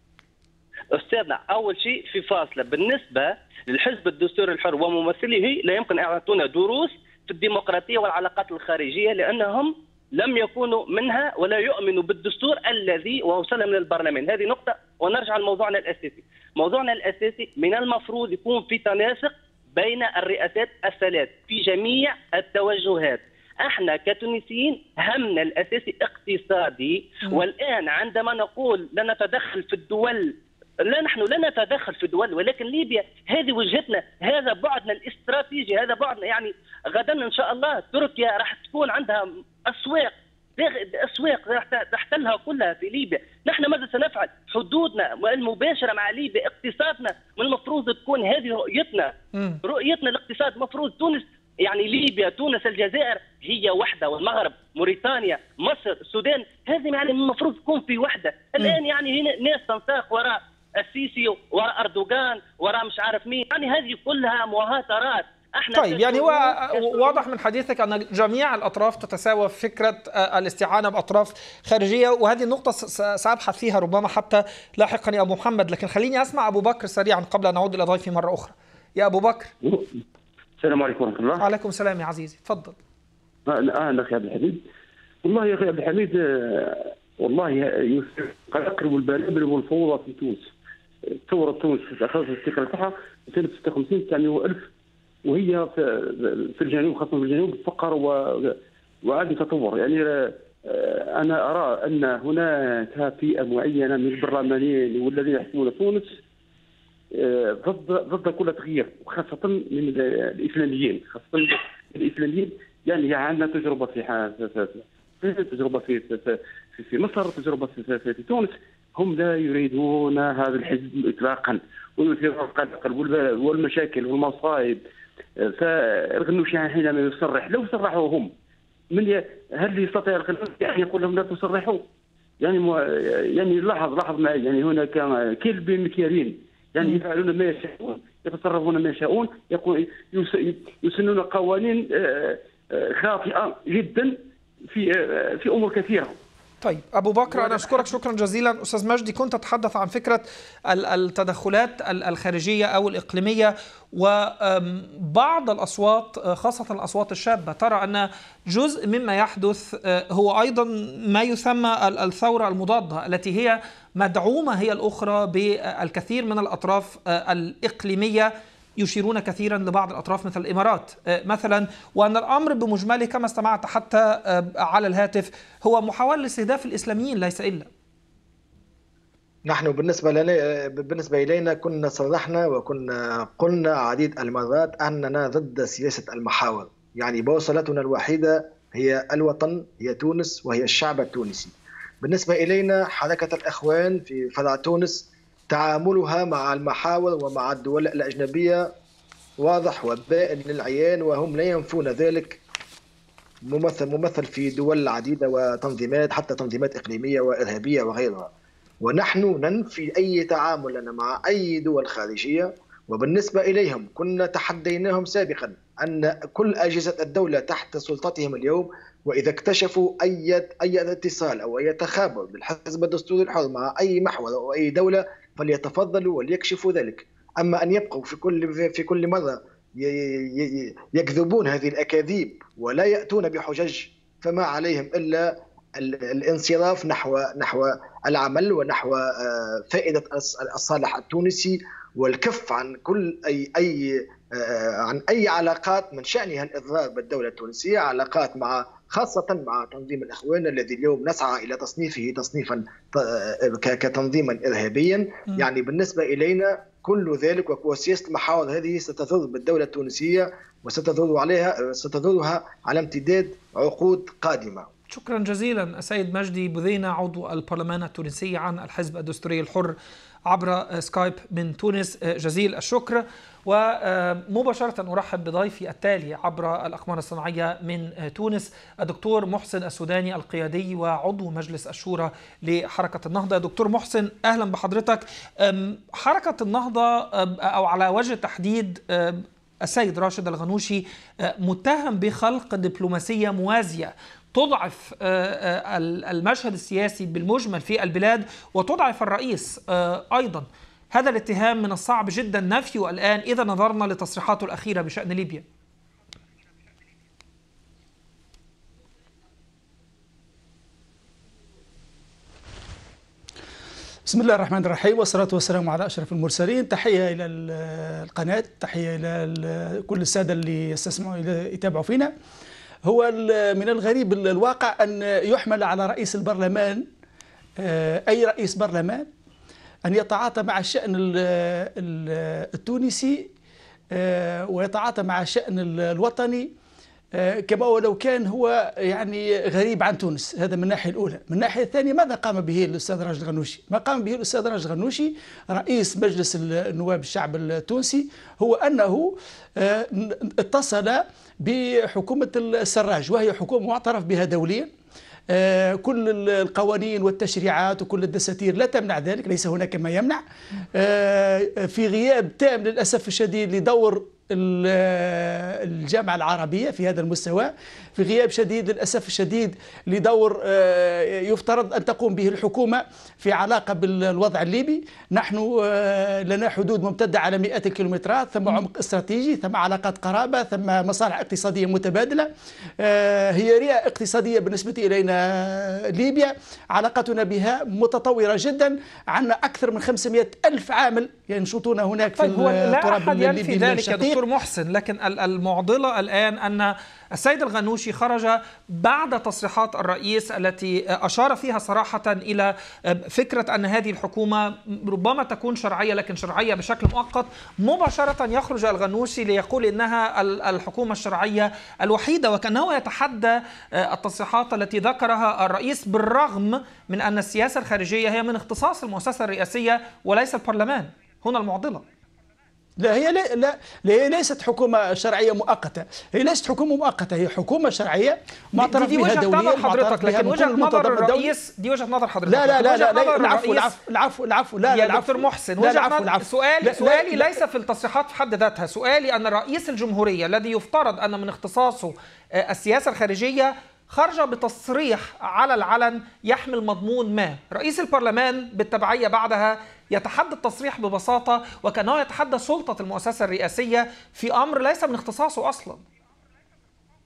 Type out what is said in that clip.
أستاذنا أول شيء في فاصلة. بالنسبة للحزب الدستوري الحر وممثله لا يمكن أن يعطونا دروس في الديمقراطية والعلاقات الخارجية لأنهم لم يكونوا منها ولا يؤمنوا بالدستور الذي وصل من البرلمان. هذه نقطة ونرجع لموضوعنا الأساسي. موضوعنا الأساسي من المفروض يكون في تناسق بين الرئاسات الثلاث في جميع التوجهات. إحنا كتونسيين همنا الأساسي اقتصادي. والآن عندما نقول لا نتدخل في الدول لا نحن لا نتدخل في الدول ولكن ليبيا هذه وجهتنا هذا بعدنا الاستراتيجي هذا بعدنا يعني غدا إن شاء الله تركيا راح تكون عندها أسواق أسواق راح تحتلها كلها في ليبيا، نحن ماذا سنفعل؟ حدودنا المباشرة مع ليبيا، اقتصادنا من المفروض تكون هذه رؤيتنا،. رؤيتنا الاقتصاد مفروض تونس يعني ليبيا تونس الجزائر هي وحدة والمغرب موريتانيا مصر السودان هذه يعني المفروض تكون في وحدة الآن يعني هنا ناس تنساق وراء السيسي وراء أردوغان وراء مش عارف مين. يعني هذه كلها مهاترات. إحنا طيب يعني هو كشعوب- واضح من حديثك أن جميع الأطراف تتساوى في فكرة آه، الاستعانة بأطراف خارجية وهذه النقطة سأبحث فيها ربما حتى لاحقا يا أبو محمد. لكن خليني أسمع أبو بكر سريعا قبل أن نعود إلى ضيفي مرة أخرى. يا أبو بكر. السلام عليكم ورحمة الله. عليكم السلام يا عزيزي. تفضل. أهلا أخي عبد الحميد. والله يا أخي عبد الحميد آه، والله قد أقرب البلابل والفوضى في تونس. ثورة تونس اخذت الاستقلال تاعها سنة 56 900 ألف وهي في في الجنوب خاصة في الجنوب فقر وعدم تطور يعني آه، أنا أرى أن هناك فئة معينة من البرلمانيين والذين يحكمون تونس آه، ضد ضد كل تغيير وخاصة من الإسلاميين خاصة الإسلاميين. يعني عندنا تجربة في ح- في- في- في في في في, في مصر تجربة في, في, في, في تونس. هم لا يريدون هذا الحزب إطلاقا ويثيرون القلق والمشاكل والمصائب فالغنوشي حينما يصرح لو صرحوا هم من. هل يستطيع الغنوشي أن يقول لهم لا تصرحوا؟ يعني مو... يعني لاحظ لاحظ معي يعني هناك كيل بين مكيالين يعني يفعلون ما يشاءون يتصرفون ما يشاءون. يسنون قوانين آه، آه، خاطئة جدا في آه، في أمور كثيرة طيب أبو بكر أنا أشكرك شكرا جزيلا. أستاذ مجدي كنت تتحدث عن فكرة ال- التدخلات ال- الخارجية أو الإقليمية وبعض الأصوات خاصة الأصوات الشابة ترى أن جزء مما يحدث آه، هو أيضا ما يسمى ال- الثورة المضادة التي هي مدعومة هي الأخرى بالكثير من الأطراف آه، الإقليمية. يشيرون كثيرا لبعض الأطراف مثل الإمارات. آه، مثلا وأن الأمر بمجمله كما استمعت حتى آه، على الهاتف هو محاولة لاستهداف الإسلاميين ليس إلا. نحن بالنسبة لنا بالنسبة إلينا كنا صرحنا وكنا قلنا عديد المرات أننا ضد سياسة المحاور. يعني بوصلتنا الوحيدة هي الوطن هي تونس وهي الشعب التونسي. بالنسبة إلينا حركة الإخوان في فرع تونس تعاملها مع المحاور ومع الدول الأجنبية واضح وبائن للعيان وهم لا ينفون ذلك. ممثل ممثل في دول عديدة وتنظيمات حتى تنظيمات إقليمية وإرهابية وغيرها. ونحن ننفي أي تعامل لنا مع أي دول خارجية. وبالنسبة إليهم كنا تحديناهم سابقا أن كل أجهزة الدولة تحت سلطتهم اليوم وإذا اكتشفوا اي أي اتصال أو أي تخابر بالحزب الدستوري الحر مع أي محور أو أي دولة فليتفضلوا وليكشفوا ذلك. أما أن يبقوا في كل في كل مرة يكذبون هذه الأكاذيب ولا يأتون بحجج فما عليهم إلا الانصراف نحو نحو العمل ونحو آه، فائدة الصالح التونسي والكف عن كل أي أي آه، عن أي علاقات من شأنها الإضرار بالدولة التونسية علاقات مع خاصة مع تنظيم الإخوان الذي اليوم نسعى إلى تصنيفه تصنيفا كتنظيما إرهابيا. يعني بالنسبة إلينا كل ذلك وسياسة المحاور هذه ستضر بالدولة التونسية وستضر عليها ستضرها على امتداد عقود قادمة. شكرا جزيلا السيد مجدي بذينة عضو البرلمان التونسي عن الحزب الدستوري الحر عبر سكايب من تونس. جزيل الشكر. ومباشرة أرحب بضيفي التالي عبر الأقمار الصناعية من تونس الدكتور محسن السوداني القيادي وعضو مجلس الشورى لحركة النهضة. دكتور محسن أهلا بحضرتك. حركة النهضة أو على وجه التحديد السيد راشد الغنوشي متهم بخلق دبلوماسية موازية تضعف المشهد السياسي بالمجمل في البلاد وتضعف الرئيس أيضا. هذا الاتهام من الصعب جدا. نفيه الآن إذا نظرنا لتصريحاته الأخيرة بشأن ليبيا. بسم الله الرحمن الرحيم والصلاة والسلام على أشرف المرسلين. تحية إلى القناة تحية إلى كل السادة اللي يستسمعوا يتابعوا فينا. هو من الغريب الواقع أن يحمل على رئيس البرلمان أي رئيس برلمان أن يتعاطى مع الشأن التونسي ويتعاطى مع الشأن الوطني كما ولو كان هو يعني غريب عن تونس. هذا من الناحية الأولى. من الناحية الثانية ماذا قام به الأستاذ راجل الغنوشي ما قام به الأستاذ راجل الغنوشي رئيس مجلس النواب الشعب التونسي هو أنه اتصل بحكومة السراج وهي حكومة معترف بها دوليا. كل القوانين والتشريعات وكل الدساتير لا تمنع ذلك ليس هناك ما يمنع. في غياب تام للأسف الشديد لدور الجامعة العربية في هذا المستوى في غياب شديد للأسف الشديد لدور يفترض أن تقوم به الحكومة في علاقة بالوضع الليبي. نحن لنا حدود ممتدة على مئات الكيلومترات ثم عمق استراتيجي ثم علاقات قرابة ثم مصالح اقتصادية متبادلة. هي رئة اقتصادية بالنسبة إلينا ليبيا. علاقتنا بها متطورة جدا. عندنا أكثر من 500 ألف عامل ينشطون هناك طيب في لا التراب الليبي ذلك. دكتور محسن لكن المعضلة الآن أن السيد الغنوشي خرج بعد تصريحات الرئيس التي أشار فيها صراحة إلى فكرة أن هذه الحكومة ربما تكون شرعية لكن شرعية بشكل مؤقت. مباشرة يخرج الغنوشي ليقول إنها الحكومة الشرعية الوحيدة وكأنه يتحدى التصريحات التي ذكرها الرئيس بالرغم من أن السياسة الخارجية هي من اختصاص المؤسسة الرئاسية وليس البرلمان. هنا المعضلة. لا هي لا, لا هي ليست حكومة شرعية مؤقتة هي ليست حكومة مؤقتة هي حكومة شرعية معترف دي, دي وجهة نظر حضرتك لكن وجهة نظر. الرئيس دي وجهة نظر حضرتك لا لا لا لا, لا العفو العفو العفو العفو لا لا يا. دكتور محسن لا وجهة العفو العفو سؤالي سؤالي. ليس في التصريحات في حد ذاتها سؤالي أن رئيس الجمهورية الذي يفترض أن من اختصاصه آه، السياسة الخارجية خرج بتصريح على العلن يحمل مضمون ما رئيس البرلمان بالتبعية بعدها يتحدى التصريح ببساطة وكأنه يتحدى سلطة المؤسسة الرئاسية في أمر ليس من اختصاصه أصلا.